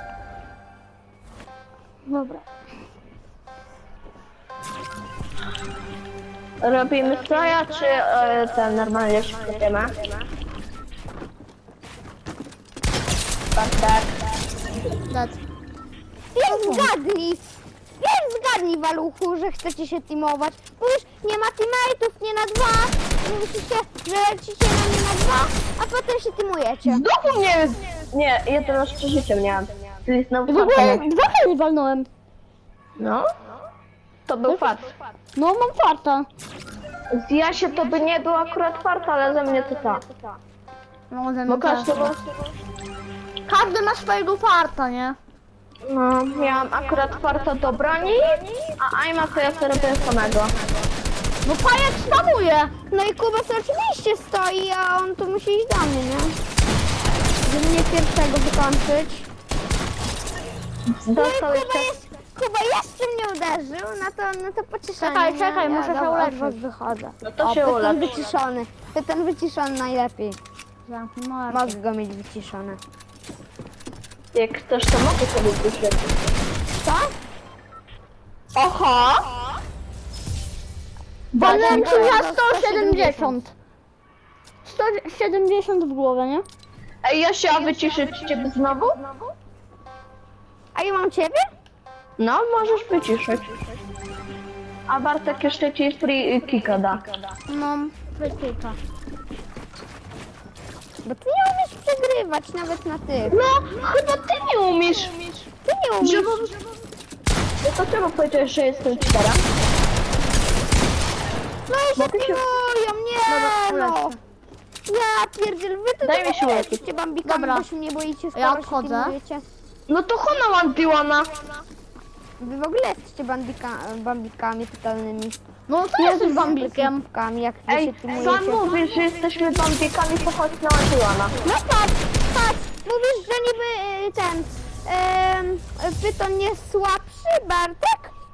Dobra. Robimy stroja, czy e, ten normalnie się kładziemy? Bartek. Dat. Więc zgadnij. Więc zgadnij, Waluchu, że chcecie się teamować. Mówisz, nie ma teammateów, nie na dwa. I Myślicie, że lecicie na nie na dwa, a potem się teamujecie. Znowu mnie... Nie, jeden raz trzy życie miałem. Czyli znowu W ogóle farta. dwa razy walnąłem. No? To był fart. No mam farta. Z Jasie to by nie był akurat fart, ale ze mnie to tak. No, ze Bo każdy. Każdy ma swojego farta, nie? no, miałam akurat farta do broni, a Aima to ja sobie robię samego. No pajek spamuje. No i Kubas oczywiście stoi, a on tu musi iść do mnie, nie? Żeby mnie pierwszego wykończyć. No i Kuba, jeszcze... jest, Kuba jeszcze mnie uderzył, no to, no to pocieszenie. Czekaj, nie? czekaj, muszę się dobra, uleczyć. od was wychodzę. No to o, się to ten ulecz. wyciszony. To ten wyciszony najlepiej. Zamknij mordę. Mogę go mieć wyciszony. Jak chcesz, to mogę sobie wyświetlić. Co? Oho! Walnąłem ci to 170. 170 w głowę, nie? Ej, Jasia, a wyciszyć ciebie znowu? A ja mam ciebie? No, możesz wyciszyć. A Bartek jeszcze ci free kicka da. No, wytyka. Bo ty nie umiesz przegrywać nawet na tych. No, chyba ty nie umiesz. Ty nie umiesz. Żeby... No to czemu powiedziałeś, że jestem czterem? No i się Mogę się- pilnują, nie Dobra, no. Ja pierdziel, wy to Daj mi się jesteście bambikami, Dobra. bo się nie boicie, skoro Ja się odchodzę. teamujecie. No to Hona mam Diłana. Wy w ogóle jesteście bandika, bambikami totalnymi. No to jesteś bambikiem. Bambikami, jak wy Ej, się sam teamujecie. mówisz, że jesteśmy bambikami, to chodź na Diłana. No patrz, patrz, mówisz, że niby y, ten em, Pyton jest słabszy, Bartek?